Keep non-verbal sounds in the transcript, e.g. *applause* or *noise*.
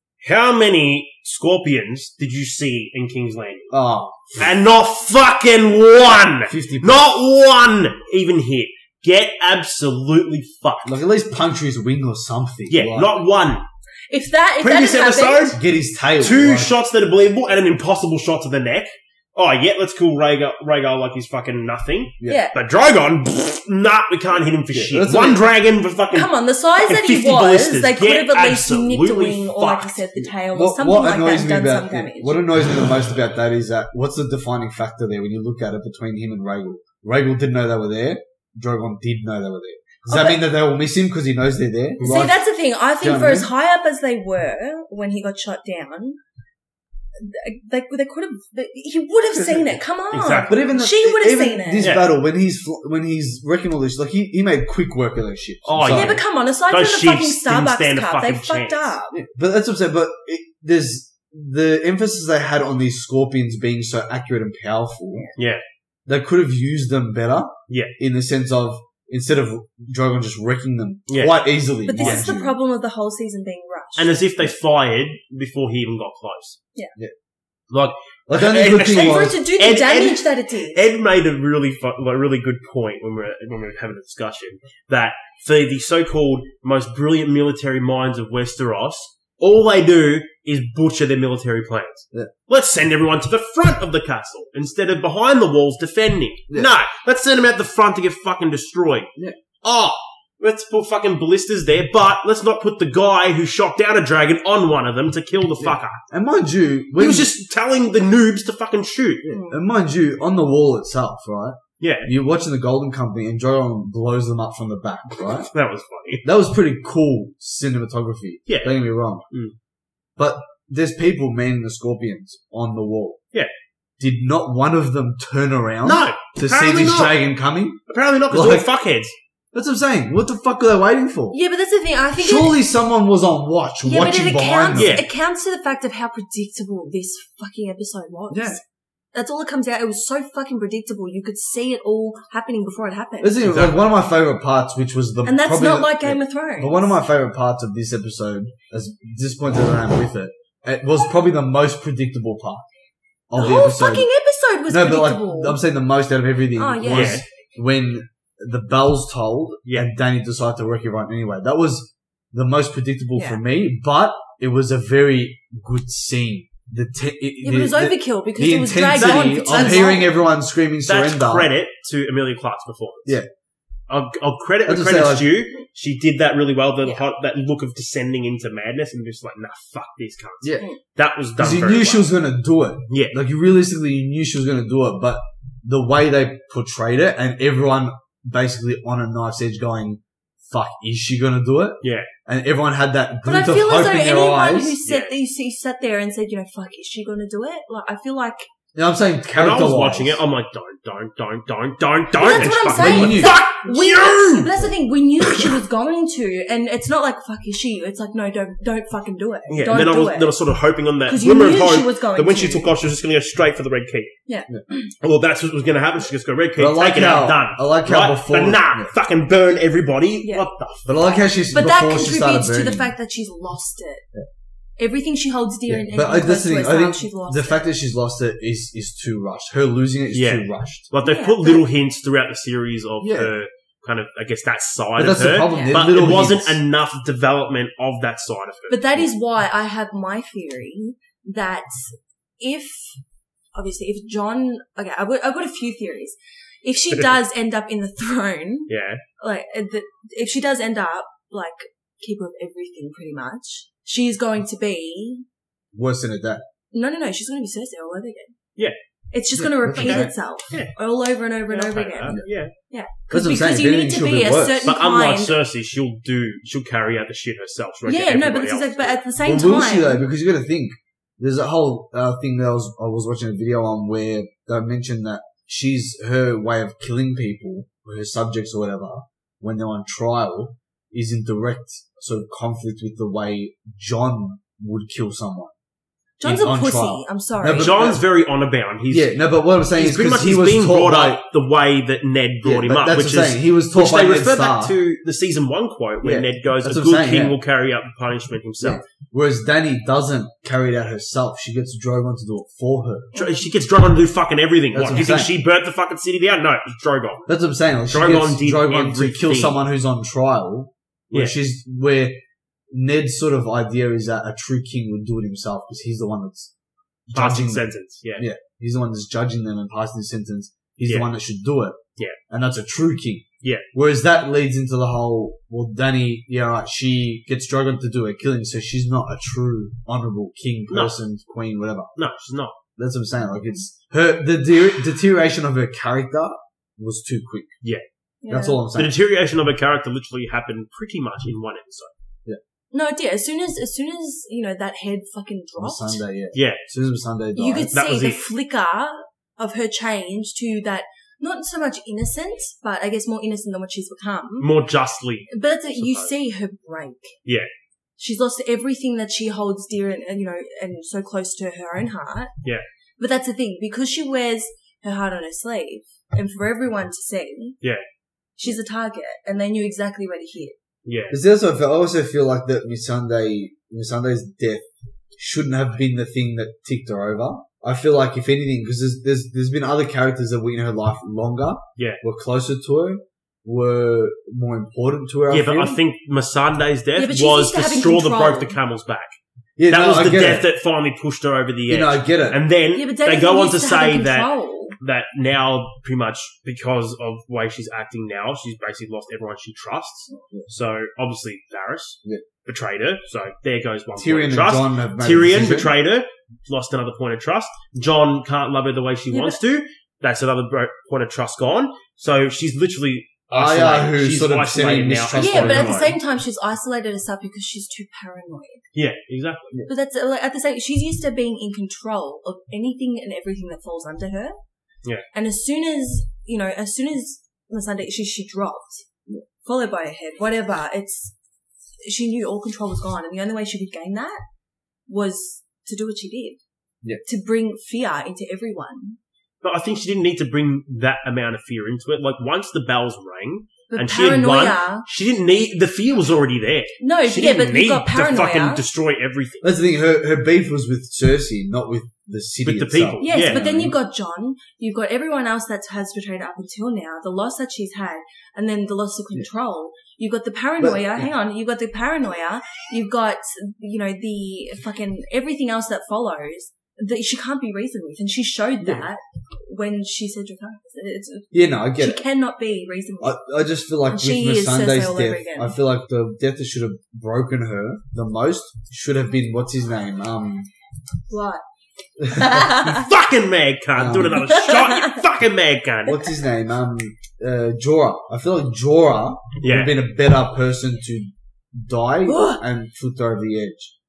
how many scorpions did you see in King's Landing? Oh, And not fucking one, 50 not one even hit. Get absolutely fucked. Like at least puncture his wing or something. Yeah, like, not one. If that if Previous that had episode, happened, get his tail. Two like- shots that are believable and an impossible shot to the neck. Oh yeah, let's kill Rhaegar, Rhaegar like he's fucking nothing. yeah. yeah. But Drogon, pfft, nah, we can't hit him for Yeah, shit. that's what One it- dragon for fucking. Come on, the size fucking that he 50 was, ballistas they could get have at least nipped a absolutely wing or, like I fucked. said, the tail or What, something what like that annoys and me done some about damage. what annoys me the most about that is that what's the defining factor there when you look at it between him and Rhaegal? Rhaegal didn't know they were there. Drogon did know they were there. Does that Okay. mean that they will miss him because he knows they're there? See, that's the thing. Do you know I think for what I as mean? high up as they were when he got shot down, th- they, they could have. They, he would have seen it. Come on. Exactly. but even the, She would have even seen it. This Yeah. battle when he's fl- when he's wrecking all this, like he, he made quick work of those ships. Oh, I'm sorry. Yeah, but come on. Aside Those from the fucking sheeps didn't stand Starbucks a cup, they fucking chance. fucked up. Yeah, but that's what I'm saying. But it, there's the emphasis they had on these scorpions being so accurate and powerful. Yeah. they could have used them better. Yeah. in the sense of instead of Drogon just wrecking them Yeah. quite easily. But this mind is the you. problem of the whole season being rushed. And as if they fired before he even got close. Yeah. Yeah. Like Like *laughs* the only good thing and for it was to do the and- and- damage that it did. Ed made a really fu- like, really good point when we were when we were having a discussion that for the so-called most brilliant military minds of Westeros, all they do is butcher their military plans. Yeah. Let's send everyone to the front of the castle instead of behind the walls defending. Yeah. No, let's send them out the front to get fucking destroyed. Yeah. Oh, let's put fucking ballistas there, but let's not put the guy who shot down a dragon on one of them to kill the Yeah. fucker. and mind you, he when, was just telling the noobs to fucking shoot. and mind you, on the wall itself, right? Yeah, You're watching the Golden Company and Drogon blows them up from the back, right? that was funny. That was pretty cool cinematography. Yeah. Don't get me wrong. Mm. But there's people manning the scorpions on the wall. Yeah. Did not one of them turn around No, to see apparently this not. dragon coming? apparently not because Like- they're all fuckheads. That's what I'm saying. What the fuck are they waiting for? Yeah, but that's the thing. I think it, Surely someone was on watch, yeah, but watching it behind accounts them. Yeah. it accounts to the fact of how predictable this fucking episode was. Yeah. That's all it comes out. It was so fucking predictable. You could see it all happening before it happened. This is like Exactly. one of my favorite parts, which was the and that's probably not the- like Game of Thrones. But one of my favorite parts of this episode, as disappointed as I am with it, it was probably the most predictable part the of the, whole episode. fucking episode was predictable. but like I'm saying the most out of everything Oh, yeah. was Yeah. when the bells tolled Yeah. and Danny decided to work everyone anyway. That was the most predictable Yeah. for me, but it was a very good scene. The te- it, yeah, but it was the, the- overkill because the it was dragged on intensity for too of hearing long. everyone screaming That's surrender. credit to Amelia Clark's performance. Yeah. I'll, I'll credit That's where what I'm credit's due. She did that really well. The Yeah. hot, that look of descending into madness and just like, nah, fuck these cunts. Yeah. That was done. Because you very knew well. she was going to do it. Yeah. Like, you realistically, you knew she was going to do it, but the way they portrayed it and everyone basically on a knife's edge going, fuck, is she going to do it? Yeah. And everyone had that But I glint of feel as hope though in their anyone eyes. who Yeah. sat, who who sat there and said, you know, fuck, is she going to do it? Like, I feel like You know what I'm saying? When I Character was watching it, I'm like, don't, don't, don't, don't, don't, don't. Well, that's And what I'm fucking saying. went, You- Fuck We- you! Hmm. But that's the thing. We knew she was going to, and it's not like fuck is she. It's like no, don't don't fucking do it. Yeah, don't and then I do was, it. then I was sort of hoping on that because you glimmer of knew she hope was going. that when to. she took off, she was just going to go straight for the red key. Yeah. Well, that's what was going to happen. She just go red key, But I like take it how, out, done. I like how Right? before. but nah, yeah. fucking burn everybody. Yeah. What the f- But I like how she's. but that before she started contributes to the burning. fact that she's lost it. Everything she holds dear Yeah. and But I, everything that's close the to thing. I think herself, she's lost. the it. fact that she's lost it is is too rushed. Her losing it is Yeah. too rushed. Like they've Yeah, put but- little hints throughout the series of Yeah. her kind of, I guess, that side But that's of her. the problem. Yeah. they're but little it wasn't hints. enough development of that side of her. But that is why I have my theory that if, obviously, if John, okay, I've got, I've got a few theories. *laughs* If she does end up in the throne, yeah, like uh, the, if she does end up, like keeper of everything pretty much. She's going to be Worse than a day. no, no, no. She's going to be Cersei all over again. Yeah. It's just Yeah, going to that's repeat okay. itself Yeah. all over and over and over Okay, uh, again. yeah. That's what I'm saying. because If you need anything, to she'll be a worse. certain But unlike kind. Cersei, she'll do, she'll carry out the shit herself. she won't Yeah, get no, but everybody this is else like, but to do at the same well, will time, she though? Because you got to think. There's a whole uh, thing that I was I was watching a video on where they mentioned that she's her way of killing people, or her subjects or whatever, when they're on trial, is in direct sort of conflict with the way John would kill someone. John's He's a on pussy. trial. I'm No, sorry. it. but- John's very honor bound. He's, yeah, no, but what I'm saying he's is pretty because much he he's was being taught brought by, up the way that Ned brought yeah, him but up, that's which what I'm is saying. he was which taught by they Ned refer Stark. back to the season one quote where Yeah, Ned goes, "A that's good what I'm saying, king yeah. will carry out the punishment himself." Whereas Danny doesn't carry it out herself. She gets Drogon to do it for her. Dro- She gets Drogon to do fucking everything. That's What, what you I'm think saying. she burnt the fucking city down? No, it's Drogon. That's what I'm saying. Like, she Drogon gets did Drogon to kill everything. someone who's on trial. Where Yeah. she's where Ned's sort of idea is that a true king would do it himself because he's the one that's Passing judging. sentence. Yeah. Yeah. He's the one that's judging them and passing the sentence. He's Yeah. the one that should do it. Yeah. and that's a true king. Yeah. Whereas that leads into the whole well, Danny, yeah, right. She gets Drogon to do her killing, so she's not a true honorable king, No. person, queen, whatever. No, she's not. That's what I'm saying. Like it's her the de- deterioration of her character was too quick. Yeah. That's all I'm The saying. deterioration of her character literally happened pretty much in one episode. No, dear. As soon as, as soon as you know that head fucking On dropped, Sunday, yeah. Yeah. Susan Sunday died. you could That see was the it. flicker of her change to that. Not so much innocent, but I guess more innocent than what she's become. More justly. But that's it. You Suppose. see her break. Yeah. She's lost everything that she holds dear and, and, you know, and so close to her own heart. Yeah. But that's the thing, because she wears her heart on her sleeve and for everyone to see. Yeah. She's a target and they knew exactly where to hit. Yeah. It's also, I also feel like that Miss Sunday, Miss Sunday's death shouldn't have been the thing that ticked her over. I feel like if anything, because there's, there's there's been other characters that were in her life longer, Yeah. were closer to her, were more important to her. Yeah, but feel. I think Masande's Yeah, death but she's was used to the having straw that control. broke the camel's back. yeah, That no, was I the get death it. that finally pushed her over the You edge. know, I get it. and then Yeah, but they David go on used to have say the that control. that now pretty much because of the way she's acting now, she's basically lost everyone she trusts. Yeah. So obviously Varys Yeah. betrayed her. So there goes one Tyrion point and of trust. John have made a Tyrion decision. betrayed her, lost another point of trust. John can't love her the way she Yeah, wants to. That's another bro- point of trust gone. So she's literally Arya, isolated. who she's sort of isolated now. semi-mistrusts She's Yeah, but at the alone. same time, she's isolated herself because she's too paranoid. yeah, exactly. But that's uh, like, at the same, she's used to being in control of anything and everything that falls under her. Yeah. And as soon as you know, as soon as Masande she she dropped, followed by her head, whatever. It's she knew all control was gone, and the only way she could gain that was to do what she did. Yeah. To bring fear into everyone. But I think she didn't need to bring that amount of fear into it. Like once the bells rang, But And she had one- paranoia. she didn't need the fear was already there. no, She Oh, yeah, didn't but need you got to fucking paranoia. destroy everything. That's the thing. Her her beef was with Cersei, not with the city. With the itself. people. Yes, Yeah. but then you've got John, you've got everyone else that has betrayed her up until now, the loss that she's had, and then the loss of control. You've got the paranoia, But- hang on, you've got the paranoia, you've got, you know, the fucking everything else that follows that she can't be reasoned with. And she showed Yeah. that when she said to her, it's, Yeah, no, I get she it. cannot be reasoned with. I, I just feel like And with she is Cersei Missandei's all over death, again. I feel like the death that should have broken her the most should have been what's his name? Um, Right. *laughs* Hmm. You fucking mad cunt. Um. Doing another shot. *laughs* You fucking mad cunt. what's his name? Um, uh, Jorah. I feel like Jorah would Yeah. have been a better person to *gasps* die Ugh. and flipped her over the edge.